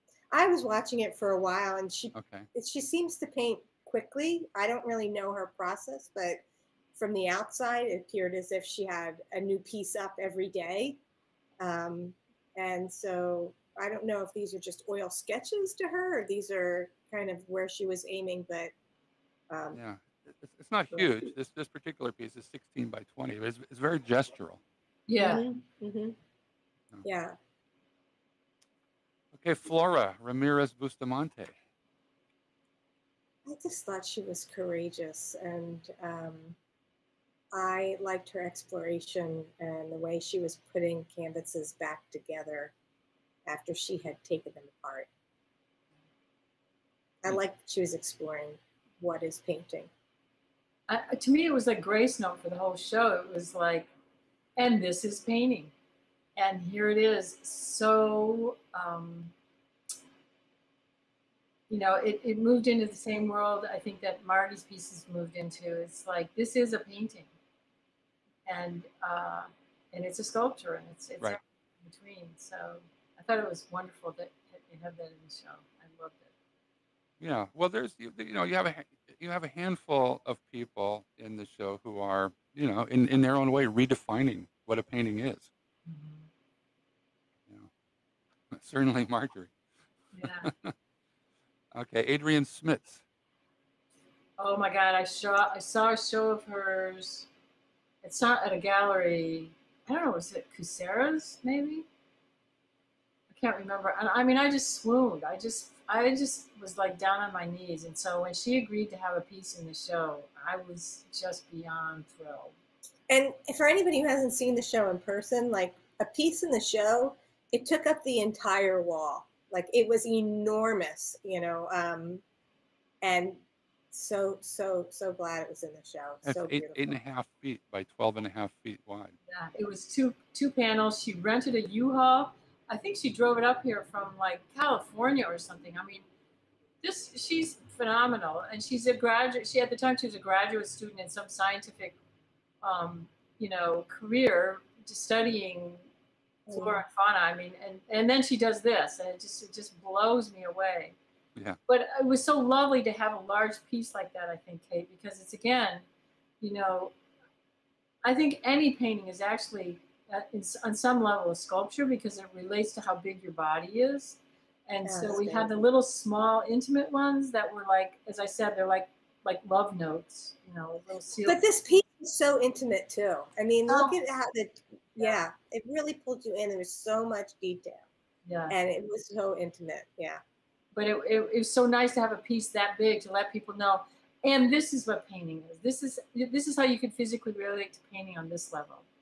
I was watching it for a while and she Okay. she seems to paint quickly. I don't really know her process, but from the outside, it appeared as if she had a new piece up every day. Um, and so I don't know if these are just oil sketches to her or these are kind of where she was aiming, but um, Yeah. It's, it's not huge. This this particular piece is 16 by 20. It's, it's very gestural. Yeah. mhm, mhm. Oh. yeah. Okay, Flora Ramirez Bustamante. I just thought she was courageous, and um, I liked her exploration and the way she was putting canvases back together after she had taken them apart. I like that she was exploring what is painting. I, to me, it was like grace note for the whole show. It was like, and this is painting, and here it is. So, um, you know, it, it moved into the same world. I think that Marty's pieces moved into. It's like this is a painting, and uh, and it's a sculpture, and it's it's Right. in between. So I thought it was wonderful that you had that in the show. I loved it. Yeah. Well, there's you, you know you have a you have a handful of people in the show who are you know in in their own way redefining what a painting is. Mm-hmm. You know, certainly Marjorie. Yeah. Okay, Adrian Smits. Oh my God! I saw I saw a show of hers. It's not at a gallery. I don't know. Was it Coursera's maybe? I can't remember. And I mean, I just swooned. I just I just was like down on my knees. And so when she agreed to have a piece in the show, I was just beyond thrilled. And for anybody who hasn't seen the show in person, like a piece in the show, it took up the entire wall. Like it was enormous, you know. Um, and so, so, so glad it was in the show. That's so eight beautiful. eight and a half feet by 12 and a half feet wide. Yeah, it was two two panels. She rented a U-Haul. I think she drove it up here from like California or something. I mean, this she's phenomenal, and she's a graduate. She at the time she was a graduate student in some scientific, um, you know, career, studying flora and fauna. I mean, and and then she does this, and it just it just blows me away. Yeah. But it was so lovely to have a large piece like that. I think, Kate, because it's again, you know, I think any painting is actually Uh, at, on some level a sculpture because it relates to how big your body is. And Yeah, so we good. had the little small intimate ones that were like, as I said, they're like like love notes, you know, little seal. But this piece is so intimate too. I mean, look Oh. at how the yeah, it really pulled you in. There was so much detail, yeah. and it was so intimate. Yeah, but it, it, it was so nice to have a piece that big to let people know and this is what painting is this is this is how you can physically relate to painting on this level